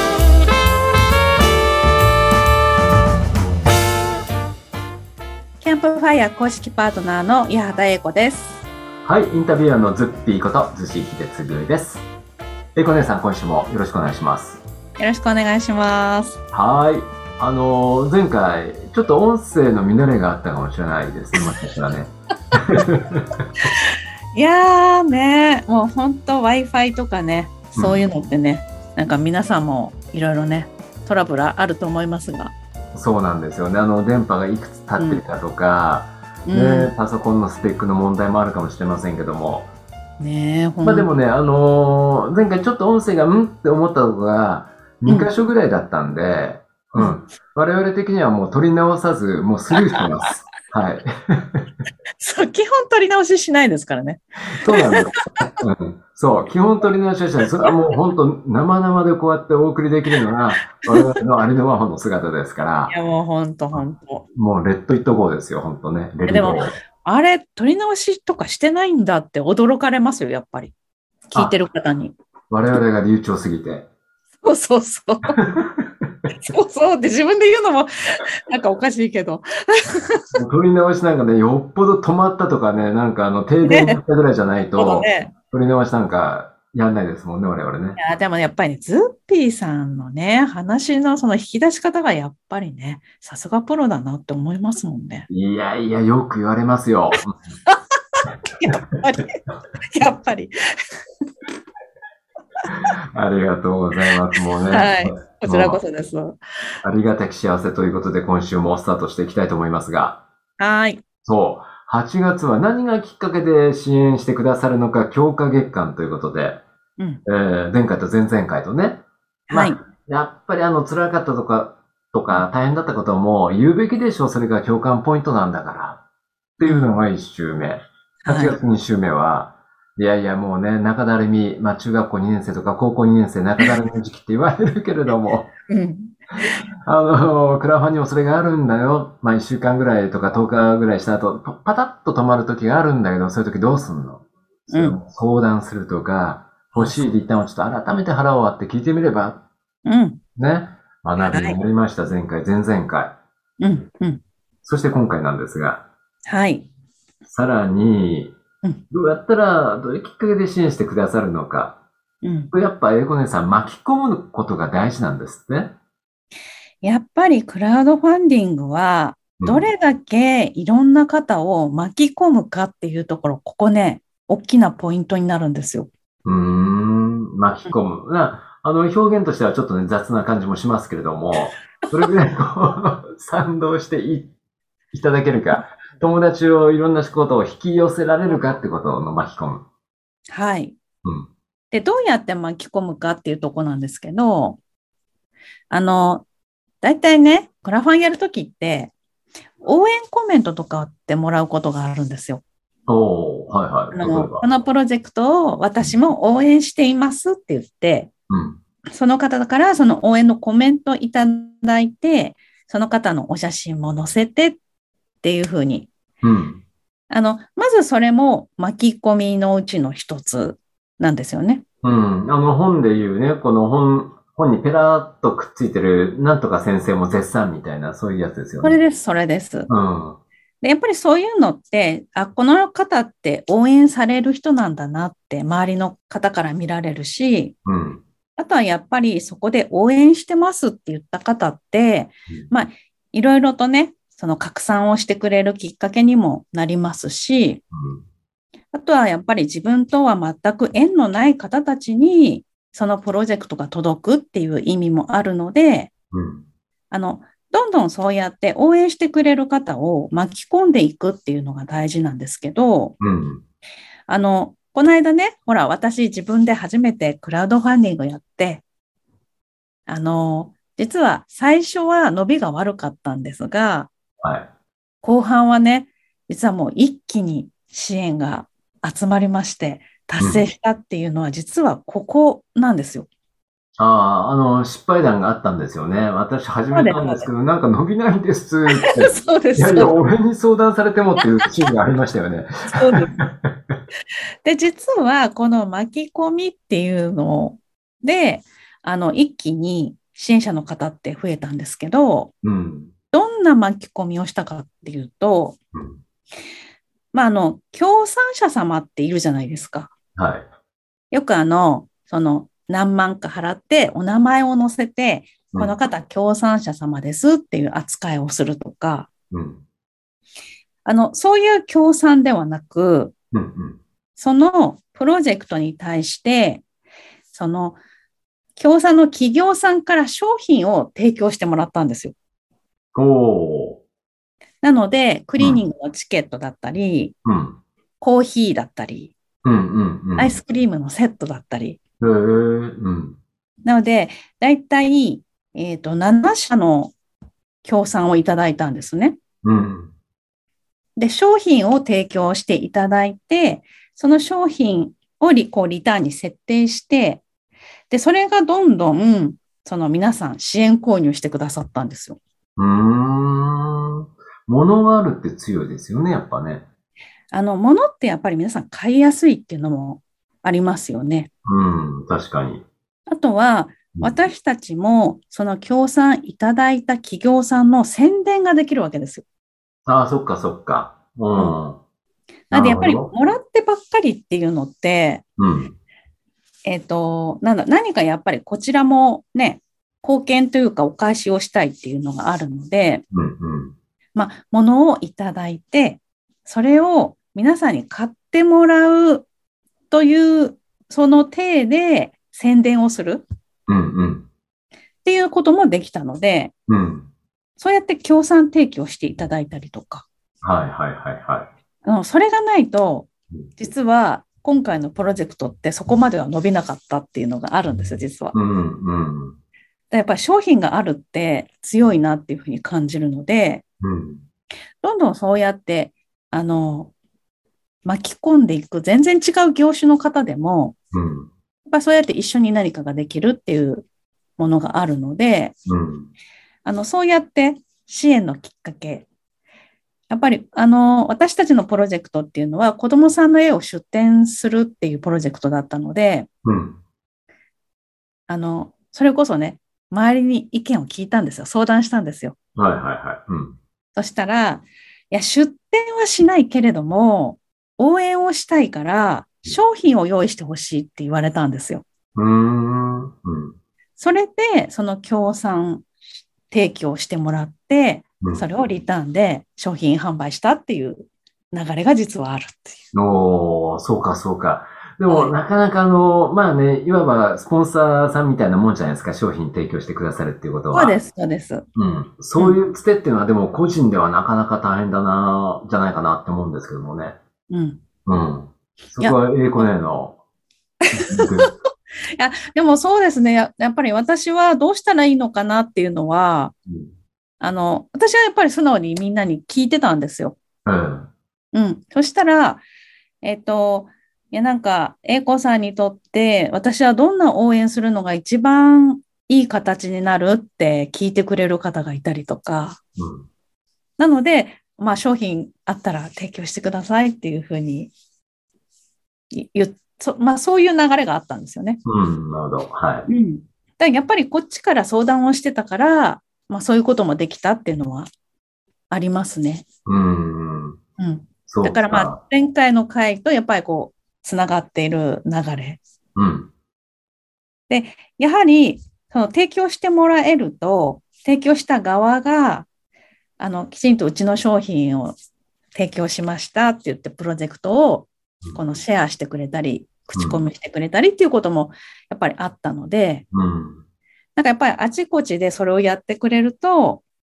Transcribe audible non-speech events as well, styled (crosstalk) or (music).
キャンプファイヤー公式パートナーの八幡英子です。はい、インタビュアーのズッピーこと、ズシヒデツグです。えいこ姉さん、今週もよろしくお願いします。よろしくお願いします。はーい。あのー前回、ちょっと音声の乱れがあったかもしれないですね、もしかしたらね。いやーね、もう本当 Wi-Fi とかね、 (laughs) そういうのってね、なんか皆さんもいろいろね、トラブルあると思いますが。そうなんですよね。あの、電波がいくつ立ってるかとか、うんね、パソコンのスペックの問題もあるかもしれませんけども。ねえ、ほんまあでもね、あのー前回ちょっと音声がうんって思ったのが、2箇所ぐらいだったんで、ううんん。我々的にはもう取り直さず、もうスルーし (laughs) てます。はい。そう、基本取り直ししないですからね。そうなんです。うんそう、基本取り直しをしたら、それはもう本当生々でこうやってお送りできるのが、我々のありのままの姿ですからい、やもう本当本当。もうレッドイットゴーですよ、本当ね。レッでドもゴー。あれ、取り直しとかしてないんだって驚かれますよ、やっぱり。聞いてる方に。我々が流暢すぎて。そうそうそう。そうそうって自分で言うのもなんかおかしいけど。取り直しなんかね、よっぽど止まったとかね、なんかあの、停電したぐらいじゃないそうと、ね。取り直しなんかやんないですもんね、我々ねい。やでもやっぱりね、ズッピーさんのね、話のその引き出し方がやっぱりね、さすがプロだなって思いますもん (laughs) ね。いやいや、よく言われますよ。やっぱり。やっぱりありがとうございます、もうね。はいこちらこそです。はありがたき幸せということで、今週もスタートしていきたいと思いますが。ーい。そう。8月は何がきっかけで支援してくださるのか、強化月間ということで、うん。えー前回と前々回とね、まあはい。やっぱりあの、辛かったとか、とか、大変だったことも言うべきでしょう。それが共感ポイントなんだから。っていうのが1週目。8はい月2週目は、い、やいや、もうね、中だるみ、まあ、中学校2年生とか高校2年生、中だるみの時期って言われるけれども、うん。あの、クラファンにもそれがあるんだよ。まあ、1週間ぐらいとか10日ぐらいした後、パパタッと止まる時があるんだけど、そういう時どうすんの、うん相談するとか、欲しいで一旦ちょっと改めて腹を割って聞いてみれば、うん。ね、学びになりました。前回、前々回。うん。うん。そして今回なんですが、はい。さらにうん、どうやったら、どういうきっかけで支援してくださるのか。うん。やっぱ、英語姉さん、巻き込むことが大事なんですね。やっぱりクラウドファンディングは、うんどれだけいろんな方を巻き込むかっていうところ、ここね、大きなポイントになるんですよ。うーん、巻き込 (laughs) む。なあの、表現としてはちょっとね、雑な感じもしますけれども、それぐらいこう、 (laughs) 賛同していいただけるか、友達をいろんなことを引き寄せられるかってことの巻き込む。はい。うん。で、どうやって巻き込むかっていうところなんですけど、あの、大体ね、クラファンやるときって、応援コメントとかってもらうことがあるんですよ。おー、はあいはい。例えのばこ。のプロジェクトを私も応援していますって言って、うん。その方からその応援のコメントいただいて、その方のお写真も載せてっていうふうにうん。あの、まずそれも巻き込みのうちの一つなんですよね。うん。あの、本で言うね、この本、本にペラーっとくっついてる、なんとか先生も絶賛みたいな、そういうやつですよこね。れです、それです。うん。で、やっぱりそういうのって、あ、この方って応援される人なんだなって、周りの方から見られるし、うん。あとはやっぱりそこで応援してますって言った方ってうん、まあ、いろいろとね、その拡散をしてくれるきっかけにもなりますし、あとはやっぱり自分とは全く縁のない方たちに、そのプロジェクトが届くっていう意味もあるので、うん。うん。あの、どんどんそうやって応援してくれる方を巻き込んでいくっていうのが大事なんですけど、うん。あの、この間ね、ほら、私自分で初めてクラウドファンディングやって、あの、実は最初は伸びが悪かったんですが、はい。後半はね、実はもう一気に支援が集まりまして、達成したっていうのは、実はここなんですよ。ああ、あの、失敗談があったんですよね。私始めたんですけど、なんか伸びないんですって。 (laughs) そうで (laughs) いやいや、俺に相談されてもっていうシーンがありましたよね。そうです。で、実はこの巻き込みっていうので、あの、一気に支援者の方って増えたんですけど、うん。どんな巻き込みをしたかっていうと、うんまあ、あの、協賛者様っているじゃないですか。はい。よくあの、その、何万か払って、お名前を載せて、うんこの方、協賛者様ですっていう扱いをするとか、うん。あの、そういう協賛ではなく、うん。うん。そのプロジェクトに対して、その、協賛の企業さんから商品を提供してもらったんですよ。おー。なので、クリーニングのチケットだったり、うん。コーヒーだったり、うん。うん。うん。アイスクリームのセットだったり。へえ。うん。なので、だいたい、えっ、と、7社の協賛をいただいたんですね。うん。で、商品を提供していただいて、その商品をリこうリターンに設定して、で、それがどんどん、その皆さん支援購入してくださったんですよ。うーん。物があるって強いですよね、やっぱね。あの、物ってやっぱり皆さん買いやすいっていうのもありますよね。うん、確かに。あとは、私たちも、その協賛いただいた企業さんの宣伝ができるわけですよ。ああ、そっかそっか。うん。なので、やっぱりなるほどもらってばっかりっていうのって、うん。えっ、と、なんだ、何かやっぱりこちらもね、貢献というかお返しをしたいっていうのがあるので、うん。うん。まあ、物をいただいて、それを皆さんに買ってもらうという、その体で宣伝をするっうん。うん。ていうこともできたので、うん。そうやって協賛提供していただいたりとか、はいはいはいはあのそれがないとうん、実は今回のプロジェクトってそこまでは伸びなかったっていうのがあるんですよ、実は。い。うん。うん。やっぱり商品があるって強いなっていうふうに感じるので、うん。どんどんそうやって、あの、巻き込んでいく、全然違う業種の方でも、うん。やっぱりそうやって一緒に何かができるっていうものがあるので、うん。あの、そうやって支援のきっかけ。やっぱり、あの、私たちのプロジェクトっていうのは、子供さんの絵を出展するっていうプロジェクトだったので、うん。あの、それこそね、周りに意見を聞いたんですよ。相談したんですよ。はいはいはい。うん。そしたら、いや、出店はしないけれども、応援をしたいから、商品を用意してほしいって言われたんですよ。うーん。うん。それで、その協賛提供してもらって、うんそれをリターンで商品販売したっていう流れが実はあるっていう。おー、そうかそうか。でも、はいなかなかあの、まあね、いわばスポンサーさんみたいなもんじゃないですか、商品提供してくださるっていうことは。そうです、そうです。うん。そういうつてっていうのは、でも個人ではなかなか大変だな、じゃないかなって思うんですけどもね。うん。うん。そこは英語ねえの。でもそうですね。ややっぱり私はどうしたらいいのかなっていうのは、うんあの、私はやっぱり素直にみんなに聞いてたんですよ。うん。うん。そしたら、えっと、いや、なんか、英子さんにとって、私はどんな応援するのが一番いい形になるって聞いてくれる方がいたりとか、うん。なので、まあ、商品あったら提供してくださいっていうふうにい言っそまあ、そういう流れがあったんですよね。うん。なるほど。はい。うん。だからやっぱりこっちから相談をしてたから、まあ、そういうこともできたっていうのはありますね。うん。うん。そうだからまあ、前回の回とやっぱりこう、つながっている流れ。うん。やはり、その提供してもらえると、提供した側が、あの、きちんとうちの商品を提供しましたって言って、プロジェクトを、このシェアしてくれたり、口コミしてくれたりっていうことも、やっぱりあったので、うん。なんかやっぱりあちこちでそれをやってくれると、